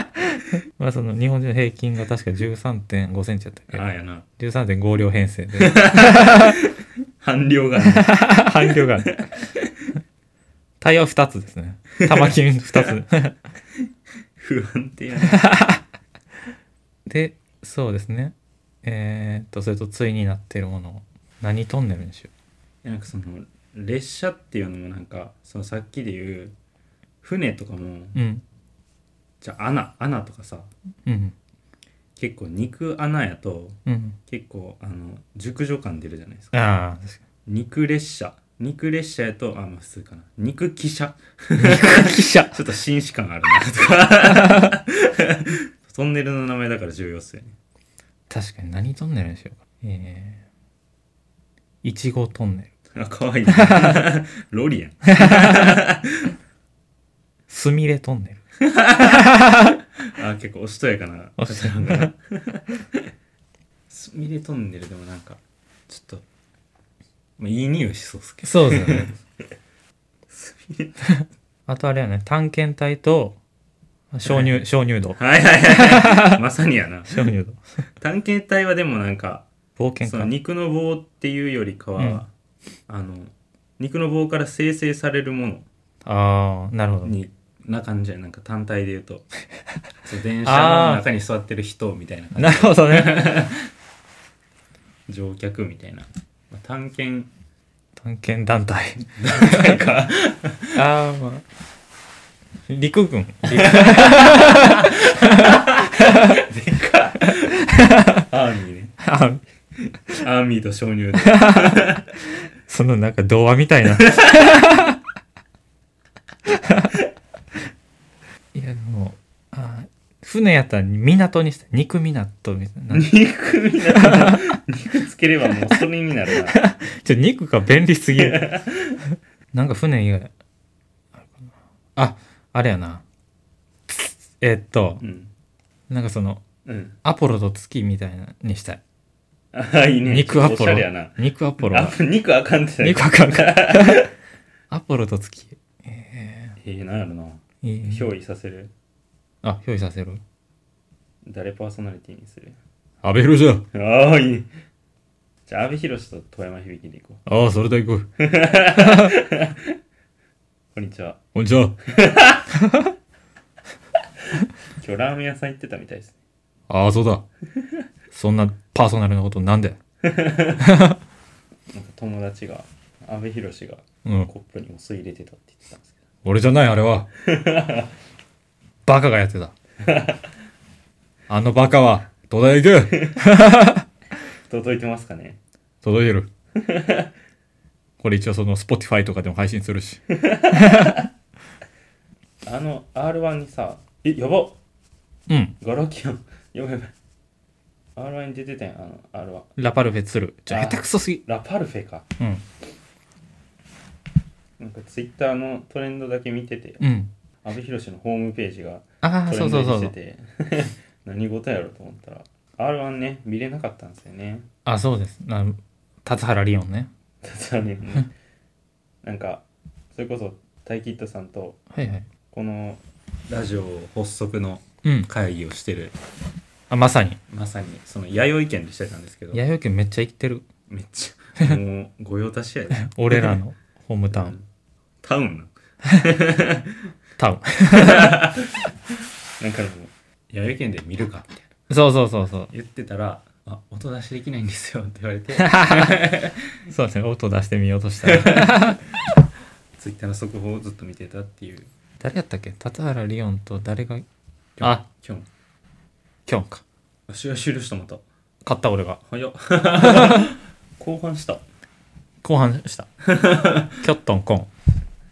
まあその日本人の平均が確か13.5センチだったっけああやなど13.5両編成で半量がな反響があるタイヤ2つですね玉金2つ不安定やな でそうですねえー、っとそれと対になってるものを何トンネルにしよなんかその列車っていうのもなんかそのさっきで言う船とかもううんじゃあ穴穴とかさうん結構肉穴やとうん結構あの熟女感出るじゃないですかああ確か肉列車肉列車やとあまあ普通かな肉汽車に汽車ちょっと紳士感あるなとかトンネルの名前だから重要っすよね 確かに何トンネルにしようかえー、いちごトンネルあ可愛い ロリやんすみれトンネルあ結構おしとやかなおしとやか方 がすみれトンネルでもなんかちょっと、まあ、いい匂いしそうっすけどそうです よねあとあれやね探検隊と鍾乳鍾乳洞はいはいはいはいまさにやな鍾乳洞探検隊はでもなんか冒険その家肉の棒っていうよりかは、うんあの肉の棒から生成されるもああなるほのどにな感じやなんか単体で言う とそう電車の中に座ってる人みたいな感なるほどねじ乗客みたいな、まあ、探検探検団体隊かああまあ陸 軍 アーミーねあアーミーと鍾乳洞そのなんか童話みたいな いやでもあー船やったら港にして肉港みたい な 肉になる肉つければもうそれになるなちょ肉が便利すぎ るなんか船以外あるかなああれやなえっとうんなんかそのうんアポロと月みたいなにしたいああいいね肉アポおしゃロれやな肉アポロあ肉あかんって肉えあかんかアポロと月え えー、なんやろなー、いい憑依させるあ表示させる誰パーソナリティにする阿部寛じゃんああいいねじゃあ阿部寛と富山響でいこうああそれで行くこんにちはこんにちは今日ラーメン屋さん行ってたみたいですねああそうだそんなパーソナルなことなんでなんか友達が阿部寛がうんコップにお酢入れてたって言ってたんですけど俺じゃないあれはバカがやってたあのバカは東大行け届いてますかね届いてるこれ一応その Spotify とかでも配信するしあの R1 にさえやばっうんガラキアン読めば R1 に出てたやんあの R1 ラパルフェ鶴。ちょ、あー下手くそすぎ。ラパルフェかうん。なんかツイッターのトレンドだけ見ててうん。阿部寛のホームページがああ、トそうレそうンドにそしうそてう。て 何事やろと思ったら R1 ね見れなかったんですよねあ、そうです。な、辰原リオンね。さにねなんかそれこそタイキッドさんとはいはい。このラジオ発足のうん。会議をしてるあ、まさに。まさにその弥生県でしてたんですけど弥生県めっちゃ生きてる。 めっちゃもう御用達やで俺らのホームタウうン。んタウンなタウ ン。なんかでも弥生県で見るかみたいなそうそうそうそう。言ってたら「あ音出しできないんですよ」って言われ てそうですね。音出してみようとしたら。ツイッターの速報をずっと見てたっていう誰やったっけ辰原リオンと誰が、あ、今日もキョンか。あ試合終了したまた勝った俺が。早っ 後半した後半 した。キョットンコン。